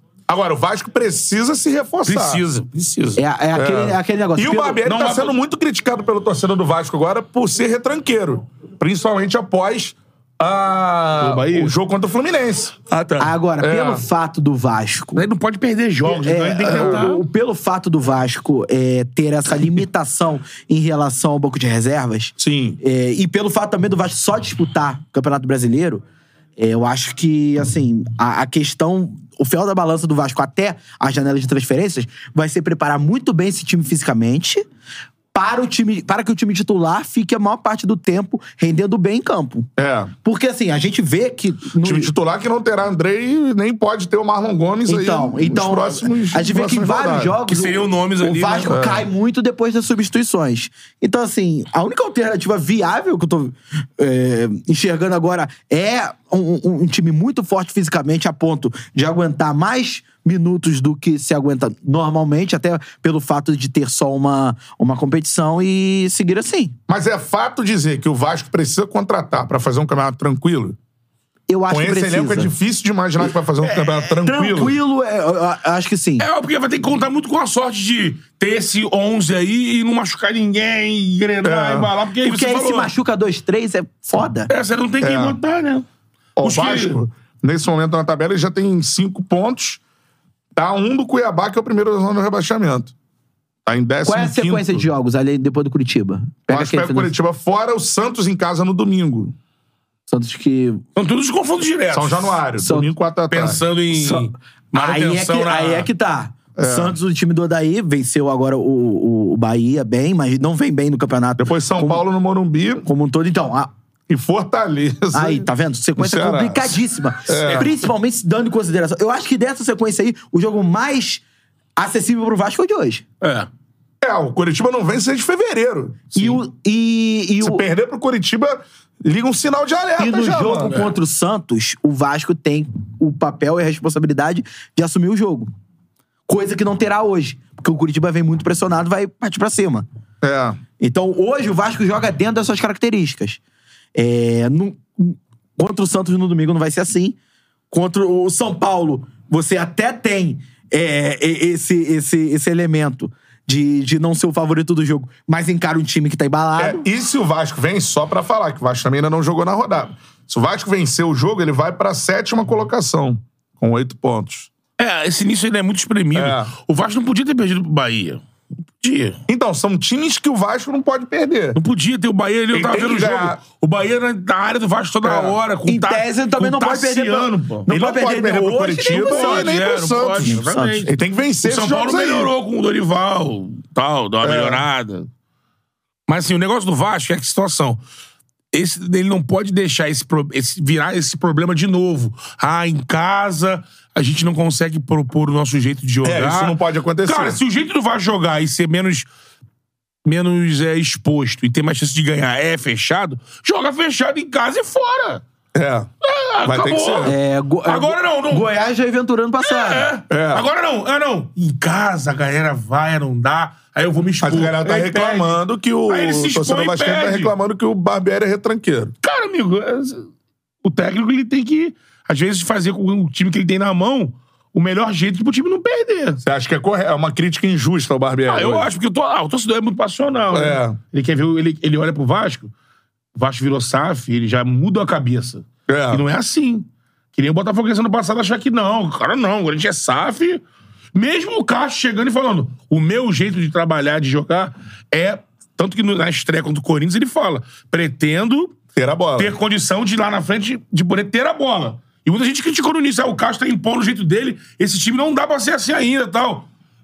Agora, o Vasco precisa se reforçar. precisa, precisa. É, é aquele, é aquele negócio. E o pelo- Barbieri não tá dá sendo pra- muito criticado pelo torcedor do Vasco agora por ser retranqueiro. Principalmente após a- Do Bahia? o jogo contra o Fluminense. Ah, tá. Agora, É. pelo fato do Vasco. Ele não pode perder jogos, então É, ele tem que tentar. o- o- pelo fato do Vasco é, ter essa limitação em relação ao banco de reservas, Sim. é, e pelo fato também do Vasco só disputar o Campeonato Brasileiro, é, eu acho que, assim, a, a questão. O fiel da balança do Vasco até a janela de transferências vai ser preparar muito bem esse time fisicamente para, o time, para que o time titular fique a maior parte do tempo rendendo bem em campo. É. Porque, assim, a gente vê que. no- Time titular que não terá Andrei e nem pode ter o Marlon Gomes Então, aí então nos próximos. a gente vê que em próximas vários rodadas. É. jogos Que seriam nomes o, ali, o Vasco né? cai muito depois das substituições. Então, assim, a única alternativa viável que eu tô é, enxergando agora é um, um- um time muito forte fisicamente a ponto de aguentar mais minutos do que se aguenta normalmente, até pelo fato de ter só uma, uma competição e seguir assim. Mas é fato dizer que o Vasco precisa contratar pra fazer um campeonato tranquilo. Eu acho Com que esse precisa. elenco é difícil de imaginar que vai fazer um campeonato tranquilo. Tranquilo, é, eu- eu acho que sim. É, porque vai ter que contar muito com a sorte de ter esse 11 aí e não machucar ninguém, engrenar É. e balar, porque, aí Porque você aí se falou. machuca 2-3 é foda. É, você não tem quem É. botar, né? O Os que- Vasco, nesse momento na tabela, ele já tem cinco pontos. Tá um do Cuiabá, que é o primeiro da zona do rebaixamento. Tá em décimo Qual é a sequência de jogos ali depois do Curitiba? O Vasco pega aquele o final- Curitiba fora, o Santos em casa no domingo. Santos que. São todos confrontos diretos. São Januário, São- domingo 4 da tarde. É. Pensando em São- Aí é, que, manutenção na... aí é que tá. O Santos, o time do Odaí, venceu agora o, o, o Bahia bem, mas não vem bem no campeonato. Depois São como, Paulo no Morumbi Como um todo, então. a- e Fortaleza. aí, tá vendo? Sequência No Ceará. complicadíssima. Principalmente dando em consideração. Eu acho que dessa sequência aí, o jogo mais acessível pro Vasco é o de hoje. É. É, o Curitiba não vence desde fevereiro. E o. E, e Se o perder pro Curitiba, liga um sinal de alerta E no já, jogo mano. contra o Santos, o Vasco tem o papel e a responsabilidade de assumir o jogo. Coisa que não terá hoje. Porque o Curitiba vem muito pressionado, vai partir pra cima. É. Então, hoje o Vasco joga dentro das suas características. É, no- contra o Santos no domingo não vai ser assim. Contra o São Paulo, você até tem é, e- esse, esse, esse elemento de, de não ser o favorito do jogo, mas encara um time que tá É, embalado. e se o Vasco vem, só pra falar, que o Vasco também ainda não jogou na rodada. Se o Vasco vencer o jogo, ele vai pra sétima colocação, com oito pontos. É, esse início ele é muito espremido. É. O Vasco não podia ter perdido pro Bahia. Não podia. Então, são times que o Vasco não pode perder. Não podia ter o Bahia ali, eu Ele tava tem vendo o que ganhar. jogo. O Bahia na, na área do Vasco toda É. hora, com Em ta- tese, ele também com não pode perder pra- Tassiano, pô. Não ele pode perder pro hoje, nem Curitiba pro Santos. nem É, pro não Santos. pode, exatamente. Ele tem que vencer O São esses Paulo jogos aí. melhorou com o Dorival, tal, deu uma É. melhorada. Mas assim, o negócio do Vasco é que situação. Esse, ele não pode deixar esse, pro- esse- virar esse problema de novo. Ah, em casa a gente não consegue propor o nosso jeito de jogar. É, isso não pode acontecer. Tá. Cara, se o jeito do Vasco jogar e ser menos menos é, exposto e ter mais chance de ganhar é fechado, joga fechado em casa e fora. É. É, Vai ter que acabou. ser. É, Go- é, Agora não, não. Goiás já aventurando passado. É. É. Agora não, é não. Em casa a galera vai, não dá. Aí eu vou me expor. Mas a galera tá Aí reclamando que o Aí ele se torcedor expõe e vascaíno tá perde. reclamando que o Barbieri é retranqueiro. perde. Cara, amigo, é- o técnico ele tem que, às vezes, fazer com o time que ele tem na mão o melhor jeito pro time não perder. Você acha que é correto? É uma crítica injusta ao Barbieri. Ah, eu É, hoje. acho, porque eu tô- ah, o torcedor é muito passional. É. Né? Ele quer ver, o- ele, ele olha pro Vasco, o Vasco virou SAF, ele já muda a cabeça. É. E não é assim. Que nem o Botafogo esse ano passado achar que não. Cara, não. O Corinthians é SAF. Mesmo o Castro chegando e falando: o meu jeito de trabalhar, de jogar, é. Tanto que no- na estreia contra o Corinthians ele fala: pretendo Ter a bola. ter condição de ir lá na frente de poder ter a bola. E muita gente criticou no início, ah, o Castro tá impondo o jeito dele, esse time não dá pra ser assim ainda tal.